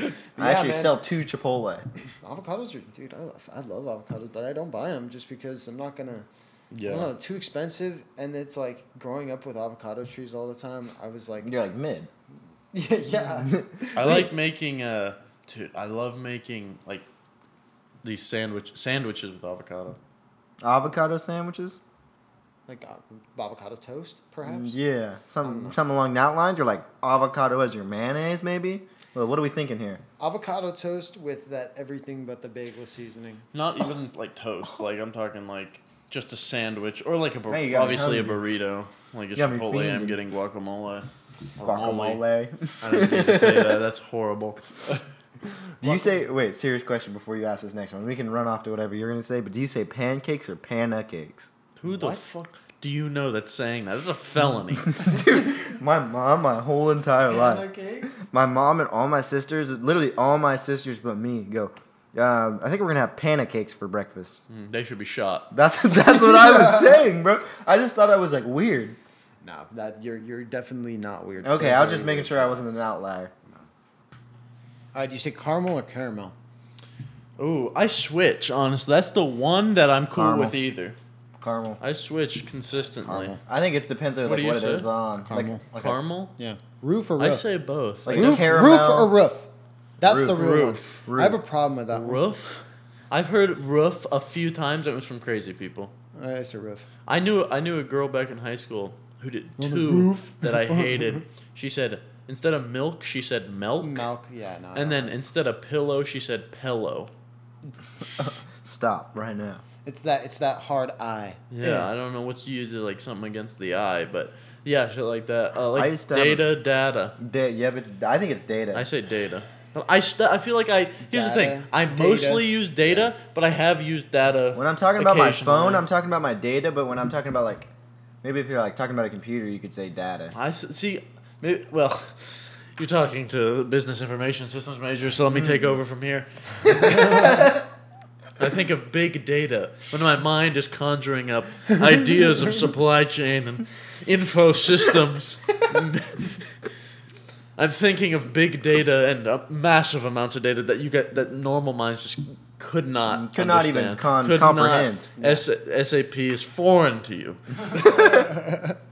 actually man. sell two Chipotle. Avocados are, dude, I love, I love avocados, but I don't buy them just because I'm not gonna. I don't Yeah, know, too expensive, and it's like growing up with avocado trees all the time. I was like, You're like mid. yeah, yeah. I like making uh, dude, I love making like these sandwich sandwiches with avocado. Avocado sandwiches? like uh, avocado toast, perhaps. Yeah, don't know. something something along that line. You're like avocado as your mayonnaise, maybe. Well, what are we thinking here? Avocado toast with that everything but the bagel seasoning. Not even like toast. Like I'm talking like just a sandwich or like a bur- Hey, you got me obviously a hungry. burrito. Like a You got me Chipotle, I'm fiending. getting guacamole. Or mole. Guacamole. I didn't mean to say that. That's horrible. do you say wait? Serious question before you ask this next one. We can run off to whatever you're gonna say, but do you say pancakes or panna cakes? Who the What? fuck do you know that's saying that? That's a felony. Hmm, My mom, my whole entire life. cakes. My mom and all my sisters, literally all my sisters but me, go. Um, I think we're gonna have panna cakes for breakfast. Mm, they should be shot. That's that's what I was saying, bro. I just thought I was like weird. No, that you're you're definitely not weird. Okay, You're I was very just making weird. sure I wasn't an outlier. All right, do you say caramel or caramel? Ooh, I switch. Honestly, that's the one that I'm cool Caramel. with either. Caramel. I switch consistently. Caramel. I think it depends on What like, do what, you it say? is on. Caramel. Like, like a- Caramel. Yeah, roof or I roof. say both. Like Like a roof, caramel. roof or roof. That's the Roof. real Roof. one. Roof. I have a problem with that one. roof. I've heard roof a few times. It was from crazy people. Uh, it's a roof. I knew I knew a girl back in high school who did two that I hated. She said instead of milk, she said milk, Milk, yeah, no. I and don't then instead of pillow, she said pillow. Stop right now. It's that it's that hard eye. Yeah, I don't know what's you do like something against the eye, but yeah, shit like that. Uh, like I used to have a- data, data. Da- yep, it's. I think it's data. I say data. I st- I feel like I here's the thing. Data, I data. mostly use data, but I have used data. when I'm talking about my phone, occasionally. I'm talking about my data. But when I'm talking about like, maybe if you're like talking about a computer, you could say data. I s- see. Maybe, well, you're talking Mm-hmm. to business information systems major, so let me take over from here. I think of big data when my mind is conjuring up ideas of supply chain and info systems. I'm thinking of big data and uh, massive amounts of data that you get that normal minds just could not Could not even understand, con- could comprehend. Not, S- SAP is foreign to you.